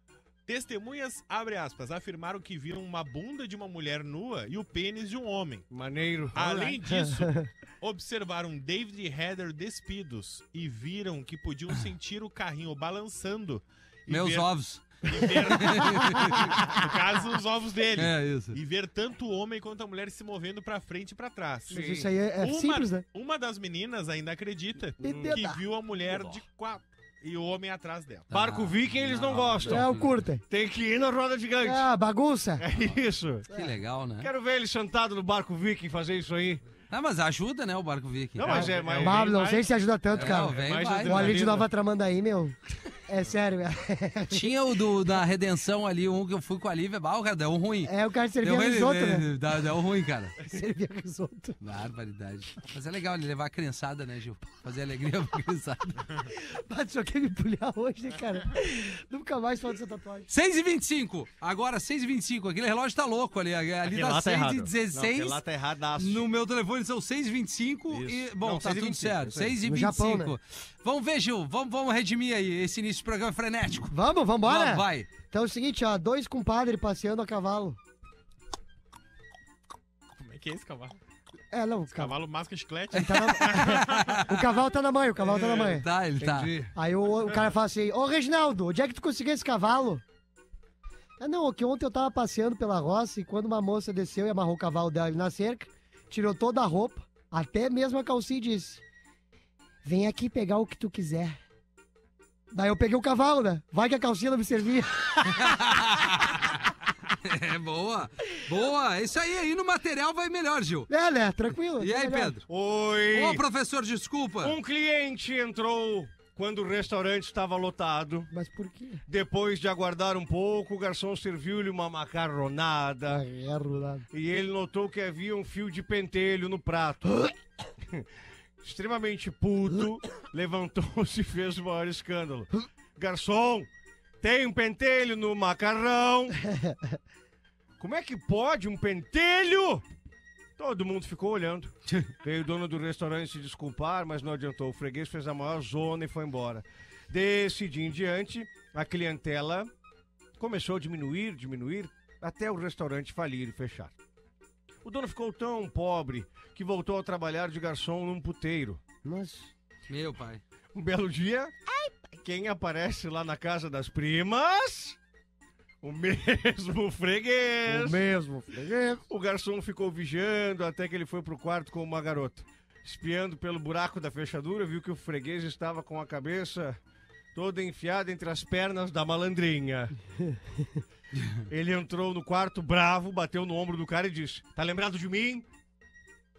Testemunhas, abre aspas, afirmaram que viram uma bunda de uma mulher nua e o pênis de um homem. Maneiro. Além disso, observaram David e Heather despidos e viram que podiam sentir o carrinho balançando. e Meus ver- ovos. e ver- no caso, os ovos dele. É isso. E ver tanto o homem quanto a mulher se movendo pra frente e pra trás. Mas isso aí é, é Uma- simples, né? Uma das meninas ainda acredita que Pipeta. viu a mulher de quatro e o homem atrás dela. Barco Viking eles não gostam. É o curta. Tem que ir na roda gigante. Ah, bagunça. É isso. Que legal, né? Quero ver ele sentado no barco Viking fazer isso aí. Ah, mas ajuda, né, o Barco Viking. Não, mas é, mas é Bah, bem não mais- sei se ajuda tanto, É, cara. o velho mais vai. O adrenalina. ali de Nova Tramanda aí, meu. É sério, Tinha o do, da Redenção ali, um que eu fui com a Lívia. Ah, o cara deu ruim. é o cara que servia deu, risoto, né? deu, deu ruim, cara. Servia risoto. Barbaridade. Mas é legal ele levar a criançada, né, Gil? Fazer alegria pra criançada. Bate, só quer me pulhar hoje, né, cara? Nunca mais falo dessa tatuagem. 6h25. Agora, 6h25. Aquele relógio tá louco ali. Ali dá 6h16. tá erradaço. No meu telefone são 6h25 e. Isso. Bom, Não, tá 6h25, tudo certo. isso aí. 6h25. No Japão, né? Vamos ver, Gil. Vamos, vamos redimir aí esse início de programa é frenético. Vamos, vambora? Vamos, vai. Então é o seguinte, ó, dois compadres passeando a cavalo. Como é que é esse cavalo? É, não, o cavalo. Cavalo masca chiclete? Ele tá na- o cavalo tá na mãe, o cavalo tá na mãe. Tá, ele tá. Entendi. Aí o, o cara fala assim, ô Reginaldo, onde é que tu conseguiu esse cavalo? Ah, não, que ontem eu tava passeando pela roça e quando uma moça desceu e amarrou o cavalo dela ali na cerca, tirou toda a roupa, até mesmo a calcinha e disse, vem aqui pegar o que tu quiser. Daí eu peguei o cavalo, né? Vai que a calcinha não me servia. É boa. Boa. Isso aí, aí no material vai melhor, Gil. É, né? Tranquilo. E aí, melhor. Pedro? Oi. Ô, professor, desculpa. Um cliente entrou quando o restaurante estava lotado. Mas por quê? Depois de aguardar um pouco, o garçom serviu-lhe uma macarronada. Ah, é arrulado. e ele notou que havia um fio de pentelho no prato. Extremamente puto, levantou-se e fez o maior escândalo. Garçom, tem um pentelho no macarrão. Como é que pode um pentelho? Todo mundo ficou olhando. Veio o dono do restaurante se desculpar, mas não adiantou. O freguês fez a maior zona e foi embora. Desse dia em diante, a clientela começou a diminuir, diminuir, até o restaurante falir e fechar. O dono ficou tão pobre que voltou a trabalhar de garçom num puteiro. Nossa. Meu pai. Um belo dia, quem aparece lá na casa das primas? O mesmo freguês. mesmo. O garçom ficou vigiando até que ele foi pro quarto com uma garota. Espiando pelo buraco da fechadura, viu que o freguês estava com a cabeça toda enfiada entre as pernas da malandrinha. Ele entrou no quarto bravo, bateu no ombro do cara e disse: Tá lembrado de mim?